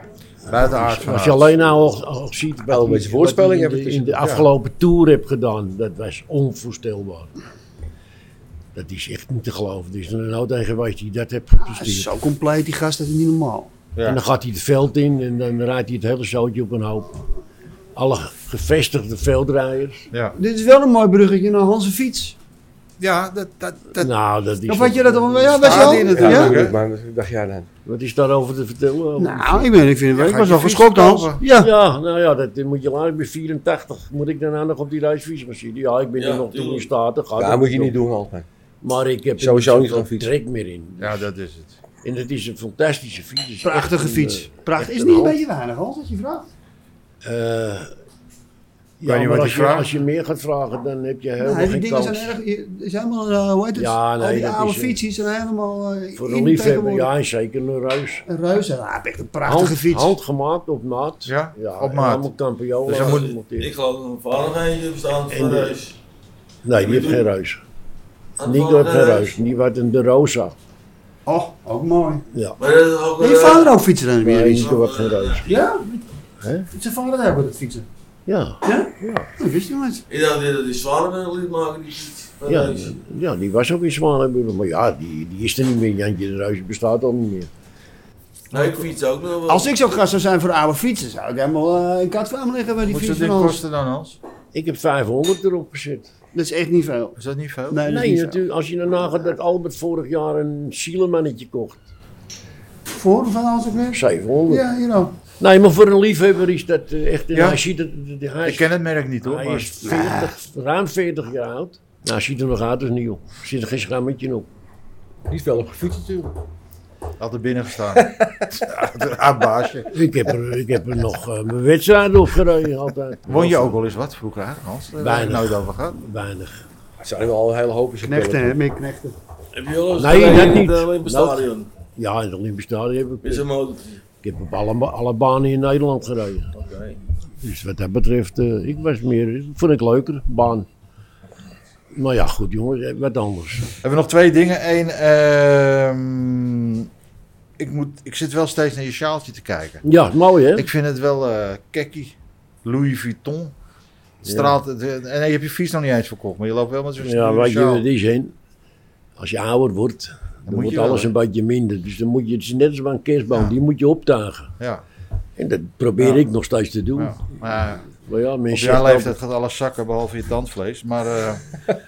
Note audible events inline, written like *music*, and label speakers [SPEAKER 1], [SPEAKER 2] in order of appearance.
[SPEAKER 1] Buiten aard van
[SPEAKER 2] Als je
[SPEAKER 1] Aert.
[SPEAKER 2] alleen nou al, al ziet
[SPEAKER 3] Wel
[SPEAKER 2] wat
[SPEAKER 3] een
[SPEAKER 2] hij-
[SPEAKER 3] beetje voorspelling
[SPEAKER 2] wat hij in
[SPEAKER 3] hebben
[SPEAKER 2] de, in de
[SPEAKER 3] tussen- ja.
[SPEAKER 2] afgelopen tour heb gedaan, dat was onvoorstelbaar. Dat is echt niet te geloven. Er nou is er nooit een geweest die dat heeft
[SPEAKER 4] Hij
[SPEAKER 2] gepresteerd.
[SPEAKER 4] is Ah, zo compleet, Dus die gast, dat is niet normaal.
[SPEAKER 2] En dan gaat hij het veld in en dan rijdt hij het hele zootje op een hoop. Alle gevestigde veldrijders.
[SPEAKER 1] Ja,
[SPEAKER 4] Dit is wel een mooi bruggetje naar Hans' fiets.
[SPEAKER 1] ja dat, dat, dat
[SPEAKER 2] nou, dat is
[SPEAKER 4] Of had je dat al? Ja, was je
[SPEAKER 1] Staat
[SPEAKER 4] al?
[SPEAKER 1] hij
[SPEAKER 3] Ja,
[SPEAKER 1] natuurlijk,
[SPEAKER 4] Ja?
[SPEAKER 3] dat
[SPEAKER 1] hè?
[SPEAKER 3] doe ik, maar dat dacht jij dan.
[SPEAKER 2] Wat is daarover te vertellen? Over die
[SPEAKER 4] Nou, ik, ben, ik, vind,
[SPEAKER 1] Ja,
[SPEAKER 4] ik
[SPEAKER 1] ga
[SPEAKER 4] was
[SPEAKER 1] je
[SPEAKER 4] al
[SPEAKER 1] fiets
[SPEAKER 4] geschokt Hans.
[SPEAKER 1] verkopen?
[SPEAKER 4] Ja.
[SPEAKER 2] Ja, nou ja, dat moet je langer. Ik ben 84. Moet ik daarna nog op die reisfietsmachine? Ja, ik ben
[SPEAKER 5] Ja,
[SPEAKER 2] er nog toe in
[SPEAKER 5] tuurlijk.
[SPEAKER 2] staat. Dat gaat
[SPEAKER 3] Ja,
[SPEAKER 2] ook
[SPEAKER 3] dat moet je niet
[SPEAKER 2] om.
[SPEAKER 3] doen, Altman.
[SPEAKER 2] Maar ik heb er
[SPEAKER 3] Sowieso niet
[SPEAKER 2] zoveel
[SPEAKER 3] gaan fietsen.
[SPEAKER 2] trek meer in.
[SPEAKER 1] ja, dat is het.
[SPEAKER 2] En het is een fantastische fiets. Het is
[SPEAKER 4] Prachtige
[SPEAKER 2] echt een,
[SPEAKER 4] fiets. Prachtig.
[SPEAKER 2] een
[SPEAKER 4] Is het niet een
[SPEAKER 2] hoop.
[SPEAKER 4] beetje weinig Hans, dat je vraagt?
[SPEAKER 2] eh, eh,
[SPEAKER 1] weet
[SPEAKER 2] ja, maar
[SPEAKER 1] niet wat
[SPEAKER 2] als
[SPEAKER 1] ik
[SPEAKER 2] je,
[SPEAKER 1] vraag.
[SPEAKER 2] als je meer gaat vragen, dan heb je helemaal
[SPEAKER 4] Nee, Nou,
[SPEAKER 2] geen
[SPEAKER 4] die dingen
[SPEAKER 2] kans.
[SPEAKER 4] zijn erg, is helemaal, eh, hoe heet het?
[SPEAKER 2] Ja, nee,
[SPEAKER 4] Al die
[SPEAKER 2] dat
[SPEAKER 4] oude
[SPEAKER 2] is, eh,
[SPEAKER 4] fietsen zijn helemaal eh,
[SPEAKER 2] Voor
[SPEAKER 4] in
[SPEAKER 2] een liefhebber,
[SPEAKER 4] tegenwoordig.
[SPEAKER 2] ja, en zeker een reus.
[SPEAKER 4] Een reuze, ah, heb echt een prachtige
[SPEAKER 2] Hand,
[SPEAKER 4] fiets.
[SPEAKER 2] handgemaakt op maat.
[SPEAKER 1] Ja, op maat.
[SPEAKER 2] Allemaal kampioen.
[SPEAKER 1] Dus dan moet-
[SPEAKER 5] Ik geloof dat een vader van je bestaat
[SPEAKER 2] En
[SPEAKER 5] voor
[SPEAKER 2] de-
[SPEAKER 5] reus.
[SPEAKER 2] Nee, die heeft geen reus.
[SPEAKER 5] Een
[SPEAKER 2] Nico
[SPEAKER 5] vader
[SPEAKER 2] heeft
[SPEAKER 5] van
[SPEAKER 2] geen
[SPEAKER 5] reus.
[SPEAKER 2] reus. Die wat een De Rosa.
[SPEAKER 4] Oh, ook mooi.
[SPEAKER 5] Maar dat is ook
[SPEAKER 4] Nee,
[SPEAKER 5] een-
[SPEAKER 4] je vader ook fietsen dan weer
[SPEAKER 2] Eh, Nee,
[SPEAKER 4] eens.
[SPEAKER 2] Nico heeft geen reus.
[SPEAKER 4] Ja?
[SPEAKER 2] Hè?
[SPEAKER 4] Zijn vader ook dat fietsen.
[SPEAKER 2] Ja,
[SPEAKER 4] Ja?
[SPEAKER 2] ja.
[SPEAKER 4] Dat wist ik nooit.
[SPEAKER 5] Ik dacht dat die zwaarden liet maken, die fiets van
[SPEAKER 2] Ja,
[SPEAKER 5] reus.
[SPEAKER 2] ja, die was ook in Zwanenburg. Maar ja, die, die is er niet meer. Jantje de Reus bestaat al niet meer.
[SPEAKER 5] Nou, ik fiets ook nog wel.
[SPEAKER 4] Als ik zo'n gast zou zijn voor oude fietsen, zou ik helemaal eh, een kat voor hem liggen bij die
[SPEAKER 1] Moet dat
[SPEAKER 4] fiets van
[SPEAKER 1] ding
[SPEAKER 4] Hans.
[SPEAKER 1] kosten dan, Hans?
[SPEAKER 2] Ik heb 500 erop gezet.
[SPEAKER 4] Dat is echt niet veel.
[SPEAKER 1] Is dat niet veel?
[SPEAKER 4] Nee, dat is
[SPEAKER 2] Nee,
[SPEAKER 4] niet veel.
[SPEAKER 2] natuurlijk. Als je erna gaat dat Albert vorig jaar een zielenmannetje kocht.
[SPEAKER 4] voor, van alles ook weer?
[SPEAKER 2] 700.
[SPEAKER 4] Ja, you know.
[SPEAKER 2] Nee, maar voor een liefhebber is dat eh, echt...
[SPEAKER 1] Ja.
[SPEAKER 2] Hij, ziet het, de- de- hij
[SPEAKER 1] Ik
[SPEAKER 2] is,
[SPEAKER 1] ken het merk niet hoor.
[SPEAKER 2] hij
[SPEAKER 1] maar-
[SPEAKER 2] is 40, ruim 40 jaar oud. Nou, hij ziet er nog uit als nieuw. Er zit er geen schammetje op.
[SPEAKER 3] Die is wel op gefietst natuurlijk.
[SPEAKER 1] Altijd binnen gestaan. *laughs* Uiteraard Ah, baasje.
[SPEAKER 2] Ik heb er, ik heb er nog eh, mijn wedstrijden op gereden altijd.
[SPEAKER 1] Won je ook wel eens wat vroeger aan, Hans? Daar hebben we het
[SPEAKER 2] Weinig.
[SPEAKER 1] nooit over gehad.
[SPEAKER 2] Weinig.
[SPEAKER 3] Er zijn wel een hele hoop in zijn
[SPEAKER 4] Knechten,
[SPEAKER 3] bellen.
[SPEAKER 4] hè, meer knechten.
[SPEAKER 5] Heb je wel eens
[SPEAKER 2] Nee,
[SPEAKER 5] gereden
[SPEAKER 2] dat
[SPEAKER 5] in
[SPEAKER 2] niet.
[SPEAKER 5] het Olympisch
[SPEAKER 2] Nooit.
[SPEAKER 5] Stadion?
[SPEAKER 2] Ja, in het Olympisch Stadion heb
[SPEAKER 5] Met
[SPEAKER 2] ik...
[SPEAKER 5] zijn motortje.
[SPEAKER 2] Ik heb op alle, alle banen in Nederland gereden.
[SPEAKER 5] Oké.
[SPEAKER 2] Dus wat dat betreft, eh, ik was meer... Ik vond ik leuker, baan. Maar ja, goed jongens, eh, wat anders.
[SPEAKER 1] We hebben nog twee dingen. Eén, ehm, ik, moet, ik zit wel steeds naar je sjaaltje te kijken.
[SPEAKER 2] Ja, mooi hè?
[SPEAKER 1] Ik vind het wel eh kekkie. Louis Vuitton. Het Straalt, het- eh, en je hebt je fiets nog niet eens verkocht, maar je loopt wel met zo'n
[SPEAKER 2] Ja,
[SPEAKER 1] stoere
[SPEAKER 2] weet je
[SPEAKER 1] sjaal.
[SPEAKER 2] wat het is, hè? Als je ouder wordt, dan
[SPEAKER 1] moet
[SPEAKER 2] wordt
[SPEAKER 1] je wel,
[SPEAKER 2] alles
[SPEAKER 1] hè?
[SPEAKER 2] een beetje minder. Dus dan moet je, het is net als bij een kerstboom,
[SPEAKER 1] Ja.
[SPEAKER 2] die moet je optuigen.
[SPEAKER 1] Ja,
[SPEAKER 2] En dat probeer
[SPEAKER 1] Ja.
[SPEAKER 2] ik nog steeds te doen.
[SPEAKER 1] ja. Maar eh,
[SPEAKER 2] Maar ja,
[SPEAKER 1] op
[SPEAKER 2] mensen
[SPEAKER 1] jouw
[SPEAKER 2] zeggen
[SPEAKER 1] leeftijd gaat alles zakken, behalve je tandvlees. Maar
[SPEAKER 2] *laughs*
[SPEAKER 1] eh,